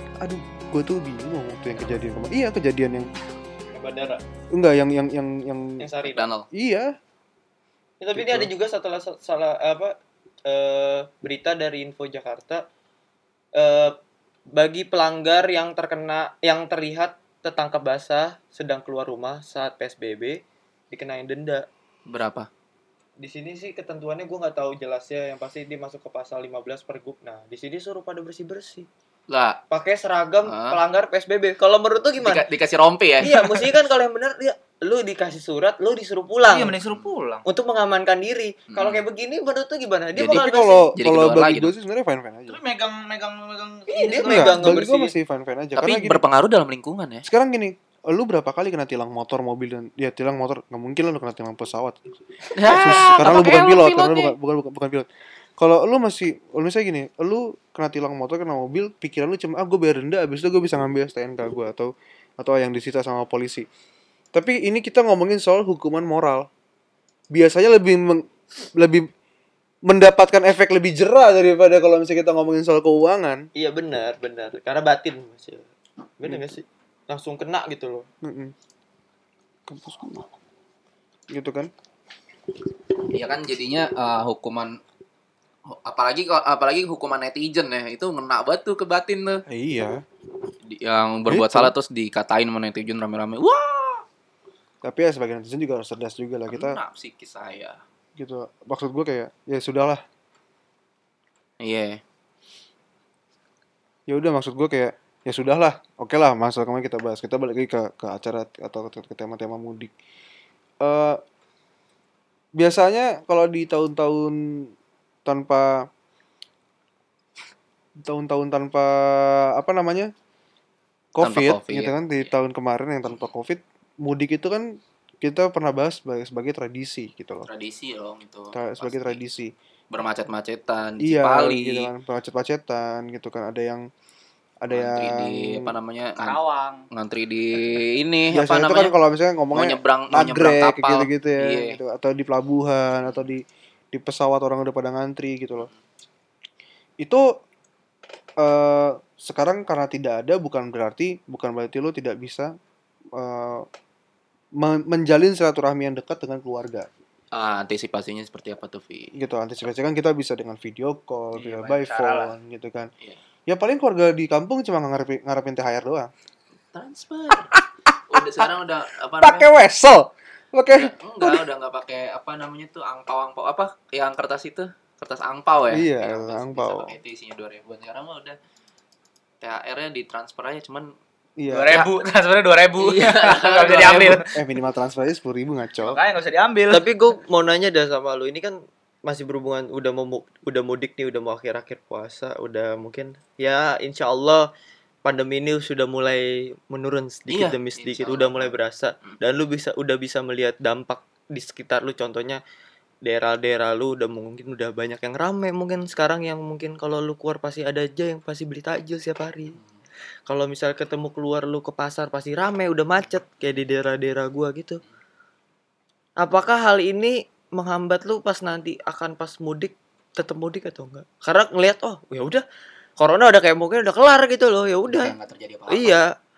aduh gue tuh bingung waktu yang kejadian kemarin iya kejadian yang Di bandara enggak yang yang yang yang yang sehari Danau. iya Ya, tapi ini Gitu. ada juga salah salah apa eh, berita dari Info Jakarta eh, bagi pelanggar yang terkena yang terlihat tertangkap basah sedang keluar rumah saat PSBB dikenain denda. Berapa? Di sini sih ketentuannya gue nggak tahu jelasnya yang pasti dia masuk ke pasal 15 pergub. Nah, di sini suruh pada bersih-bersih. Lah, Pakai seragam Hah? pelanggar PSBB. Kalau menurut tuh gimana? dika- dikasih rompi Eh. ya? iya, mesti kan kalau yang benar ya lu dikasih surat, lu disuruh pulang. Iya, mending suruh pulang. untuk mengamankan diri. Hmm. Kalau kayak begini menurut tuh gimana? Dia Jadi- bakal Ya, tapi kalau Jadi kalau kedua lagi bagi gue dong. sih sebenarnya fine fine aja Tapi megang megang megang Iya, ini dia segala- enggak megang. bagi gue ngebersihin. masih fine fine aja Tapi Ya, karena gini, berpengaruh dalam lingkungan ya. sekarang gini lu berapa kali kena tilang motor mobil dan ya tilang motor nggak mungkin lah lu kena tilang pesawat Eh, Ah. Sus, karena lu bukan pilot, karena lu bukan bukan bukan, bukan pilot. Kalau lu masih, lu misalnya gini, lu kena tilang motor, kena mobil, pikiran lu cuma ah gue bayar denda, abis itu gue bisa ngambil STNK gue atau atau yang disita sama polisi. Tapi ini kita ngomongin soal hukuman moral. Biasanya lebih meng- lebih mendapatkan efek lebih jerah daripada kalau misalnya kita ngomongin soal keuangan. Iya benar, benar. Karena batin masih. Benar nggak sih? Langsung kena gitu loh. Mm-mm. Kampus gua. Gitu kan? Iya kan jadinya eh, hukuman apalagi kalau- apalagi hukuman netizen ya itu ngena banget tuh ke batin tuh Iya. Di- yang berbuat Itu. salah terus dikatain sama netizen rame-rame wah Tapi ya sebagai netizen juga harus cerdas juga lah kita kena psikis saya gitu. Maksud gue kayak ya sudahlah iya ya udah maksud gue kayak ya sudahlah oke lah masalah kemarin kita bahas kita balik lagi ke ke acara atau ke ke tema-tema mudik Eh biasanya kalau di tahun-tahun tanpa tahun-tahun tanpa apa namanya Tanpa covid, COVID. iya. gitu kan di tahun kemarin yang tanpa covid mudik itu kan kita pernah bahas sebagai, sebagai tradisi gitu loh tradisi dong itu Tra- sebagai Pasti. tradisi bermacet-macetan di iya Cipali gitu kan macet-macetan gitu kan ada yang ada ngantri yang di apa namanya ngan- Karawang. ngantri di ini apa biasanya itu kan namanya kalau misalnya mau ngomongnya nyebrang mau nyebrang nagrek kapal gitu-gitu ya Iya. gitu. atau di pelabuhan atau di di pesawat orang udah pada ngantri gitu loh itu eh sekarang karena tidak ada bukan berarti bukan berarti lo tidak bisa eh, men- menjalin silaturahmi yang dekat dengan keluarga Ah, antisipasinya seperti apa tuh Vi gitu antisipasi kan kita bisa dengan video call, bisa Iya, by banyak cara lah. phone gitu kan. Iya. Ya paling keluarga di kampung cuma ngarepin, ngarepin THR doang. transfer udah sekarang udah apa namanya Pakai wesel. Iya. Pakai Enggak, udah nggak pakai apa namanya tuh angpau angpau apa? Yang kertas itu, kertas angpau ya. Iya, Yang terus angpau. Bisa pakai itu isinya 2000 Sekarang mah udah THR-nya ditransfer aja cuman Dua iya. ribu, transfernya dua ribu. Iya, Gak 2000. bisa diambil. Eh minimal transfer aja 10 ribu ngaco. Makanya gak bisa diambil. Tapi gue mau nanya dah sama lu. Ini kan masih berhubungan udah mau mu- udah mudik nih, udah mau akhir-akhir puasa, udah mungkin ya insya Allah pandemi ini sudah mulai menurun sedikit Iya, demi sedikit, insya udah Allah. mulai berasa. Hmm. Dan lu bisa udah bisa melihat dampak di sekitar lu. Contohnya daerah-daerah lu udah mungkin udah banyak yang rame mungkin sekarang yang mungkin kalau lu keluar pasti ada aja yang pasti beli takjil setiap hari. kalau misal ketemu keluar lu ke pasar pasti rame udah macet kayak di daerah-daerah gua gitu apakah hal ini menghambat lu pas nanti akan pas mudik tetap mudik atau enggak karena ngelihat oh ya udah corona udah kayak mungkin udah kelar gitu loh ya udah nggak terjadi apa-apa. iya